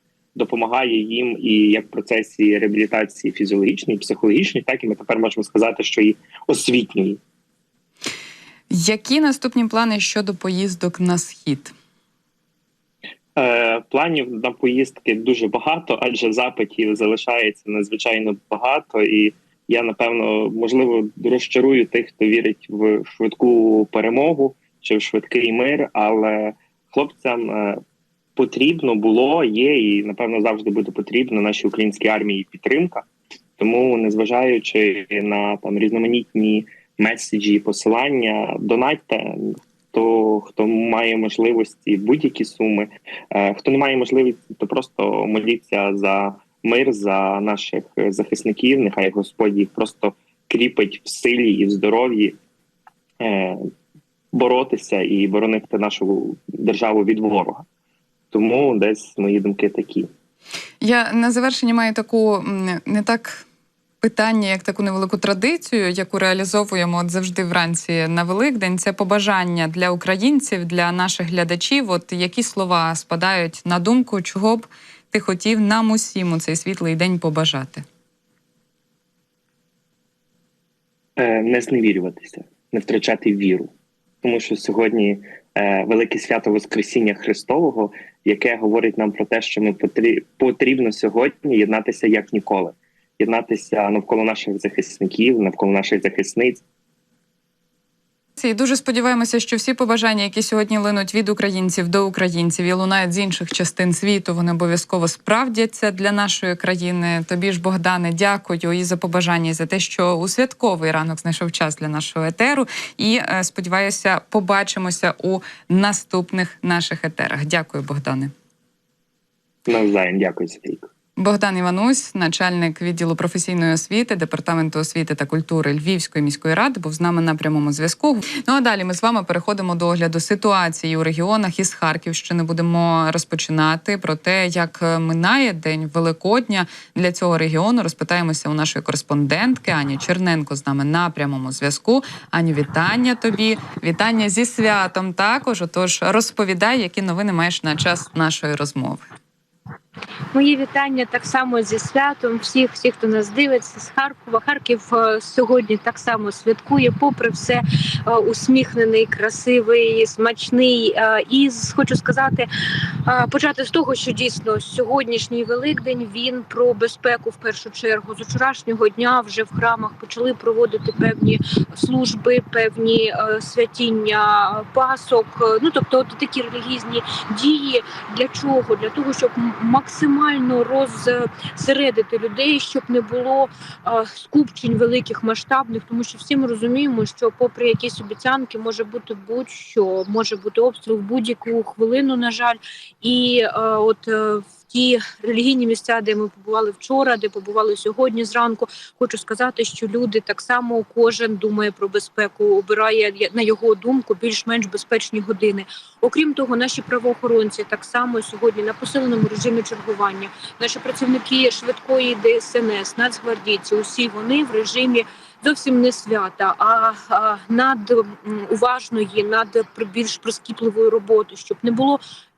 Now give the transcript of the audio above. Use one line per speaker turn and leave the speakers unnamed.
допомагає їм і як в процесі реабілітації фізіологічної, психологічної, так і ми тепер можемо сказати, що і освітньої.
Які наступні плани щодо поїздок на схід?
Е, планів на поїздки дуже багато, адже запитів залишається надзвичайно багато, і я напевно можливо розчарую тих, хто вірить в швидку перемогу чи в швидкий мир. Але хлопцям е, потрібно було, є і напевно завжди буде потрібно нашій українській армії підтримка. Тому, незважаючи на там різноманітні меседжі, посилання, донатьте. Хто хто має можливості будь-які суми, е, хто не має можливості, то просто моліться за мир за наших захисників. Нехай Господь їх просто кріпить в силі і в здоров'ї е, боротися і боронити нашу державу від ворога. Тому десь мої думки такі.
Я на завершення маю таку не так питання, як таку невелику традицію, яку реалізовуємо от завжди вранці на Великдень. Це побажання для українців, для наших глядачів. От які слова спадають на думку, чого б ти хотів нам усім у цей світлий день побажати?
Е, не зневірюватися, не втрачати віру, тому що сьогодні е, велике свято Воскресіння Христового, яке говорить нам про те, що ми потрібно сьогодні єднатися як ніколи, єднатися навколо наших захисників, навколо наших захисниць.
І дуже сподіваємося, що всі побажання, які сьогодні линуть від українців до українців і лунають з інших частин світу, вони обов'язково справдяться для нашої країни. Тобі ж, Богдане, дякую і за побажання, і за те, що у святковий ранок знайшов час для нашого етеру. І е, сподіваюся, побачимося у наступних наших етерах. Дякую, Богдане.
Навзаєм, дякую, Софійко.
Богдан Іванусь, начальник відділу професійної освіти, департаменту освіти та культури Львівської міської ради, був з нами на прямому зв'язку. Ну а далі ми з вами переходимо до огляду ситуації у регіонах із Харківщини. Будемо розпочинати про те, як минає день Великодня для цього регіону. Розпитаємося у нашої кореспондентки Ані Черненко з нами на прямому зв'язку. Аню, вітання тобі, вітання зі святом. Також отож розповідай, які новини маєш на час нашої розмови.
Мої вітання так само зі святом. Всіх, всіх, хто нас дивиться з Харкова. Харків е, сьогодні так само святкує, попри все е, усміхнений, красивий, смачний. Е, І хочу сказати, почати з того, що дійсно сьогоднішній Великдень він про безпеку в першу чергу. З вчорашнього дня вже в храмах почали проводити певні служби, певні святіння пасок. Ну тобто, такі релігійні дії для чого? Для того, щоб м- максимально розсередити людей, щоб не було е, скупчень великих масштабних, тому що всі ми розуміємо, що попри якісь обіцянки може бути будь-що, може бути обстріл в будь-яку хвилину, на жаль, і е, от. е, в Ті релігійні місця, де ми побували вчора, де побували сьогодні зранку, хочу сказати, що люди так само кожен думає про безпеку, обирає на його думку більш-менш безпечні години. Окрім того, наші правоохоронці так само сьогодні на посиленому режимі чергування. Наші працівники швидкої ДСНС, нацгвардійці, усі вони в режимі. Зовсім не свята, а, а над уважної, над більш прискіпливої роботи, щоб не було